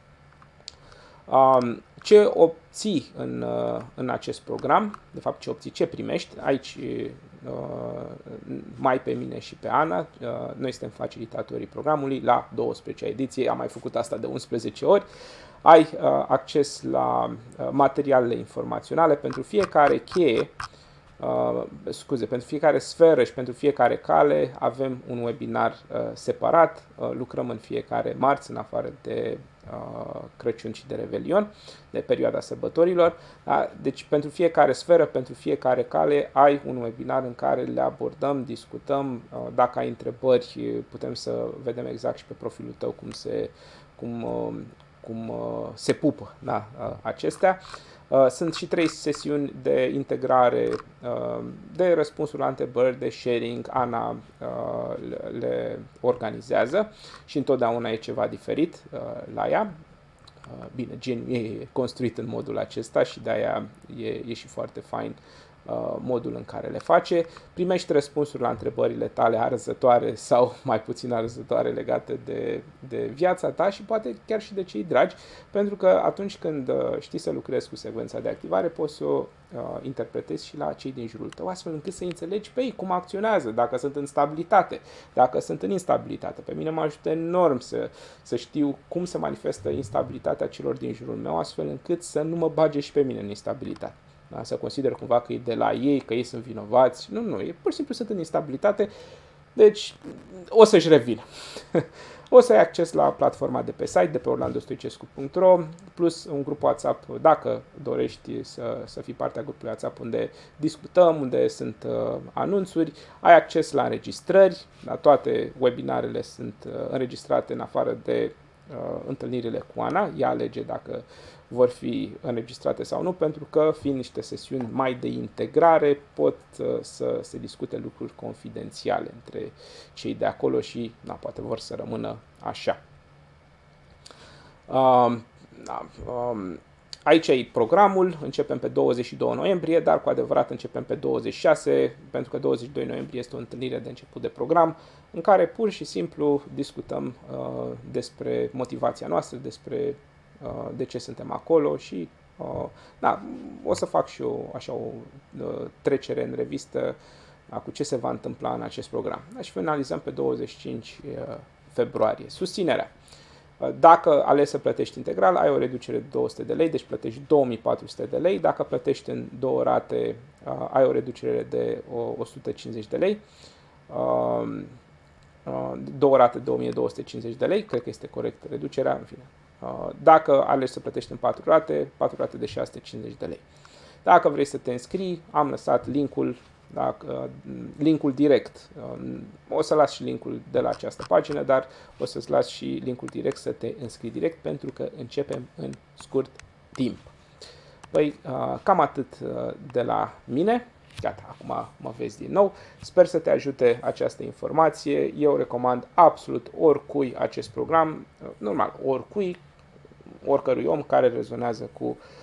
Um, ce obții în, uh, în acest program, de fapt ce obții, ce primești, aici uh, mai pe mine și pe Ana, uh, noi suntem facilitatorii programului. La 12 ediție, am mai făcut asta de 11 ori, ai acces la materialele informaționale pentru fiecare cheie Uh, scuze, pentru fiecare sferă și pentru fiecare cale avem un webinar uh, separat. Uh, lucrăm în fiecare marți, în afară de uh, Crăciun și de Revelion, de perioada sărbătorilor. Da? Deci pentru fiecare sferă, pentru fiecare cale ai un webinar în care le abordăm, discutăm. Uh, dacă ai întrebări, putem să vedem exact și pe profilul tău cum se, cum, uh, cum uh, se pupă da? uh, acestea. Uh, Uh, sunt și trei sesiuni de integrare, uh, de răspunsuri la întrebări, de sharing. Ana uh, le organizează și întotdeauna e ceva diferit la ea. Bine, gen e construit în modul acesta și de-aia e, e și foarte fain Uh, modul în care le face, primești răspunsuri la întrebările tale arzătoare sau mai puțin arzătoare legate de, de viața ta și poate chiar și de cei dragi, pentru că atunci când uh, știi să lucrezi cu secvența de activare, poți să o uh, interpretezi și la cei din jurul tău, astfel încât să înțelegi pe ei cum acționează, dacă sunt în stabilitate, dacă sunt în instabilitate. Pe mine mă ajută enorm să, să știu cum se manifestă instabilitatea celor din jurul meu, astfel încât să nu mă bage și pe mine în instabilitate da? să consider cumva că e de la ei, că ei sunt vinovați. Nu, nu, e pur și simplu sunt în instabilitate, deci o să-și revină. o să ai acces la platforma de pe site, de pe orlandostoicescu.ro, plus un grup WhatsApp, dacă dorești să, să fii partea grupului WhatsApp, unde discutăm, unde sunt uh, anunțuri, ai acces la înregistrări, la toate webinarele sunt uh, înregistrate în afară de uh, întâlnirile cu Ana, ea alege dacă vor fi înregistrate sau nu, pentru că, fiind niște sesiuni mai de integrare, pot uh, să se discute lucruri confidențiale între cei de acolo și, na, poate vor să rămână așa. Um, da, um, Aici e programul, începem pe 22 noiembrie, dar cu adevărat începem pe 26, pentru că 22 noiembrie este o întâlnire de început de program, în care pur și simplu discutăm uh, despre motivația noastră, despre Uh, de ce suntem acolo și uh, da, o să fac și eu așa o uh, trecere în revistă cu ce se va întâmpla în acest program. Și finalizăm pe 25 februarie. Susținerea. Dacă ales să plătești integral, ai o reducere de 200 de lei, deci plătești 2400 de lei. Dacă plătești în două rate, ai o reducere de 150 de lei. Două rate de 1250 de lei, cred că este corect reducerea, în fine, Uh, dacă alegi să plătești în 4 rate, 4 rate de 650 de lei. Dacă vrei să te înscrii, am lăsat linkul, dacă, linkul direct. Uh, o să las și linkul de la această pagină, dar o să-ți las și linkul direct să te înscrii direct pentru că începem în scurt timp. Păi, uh, cam atât de la mine. Gata, acum mă vezi din nou. Sper să te ajute această informație. Eu recomand absolut oricui acest program. Normal, oricui oricărui om care rezonează cu uh,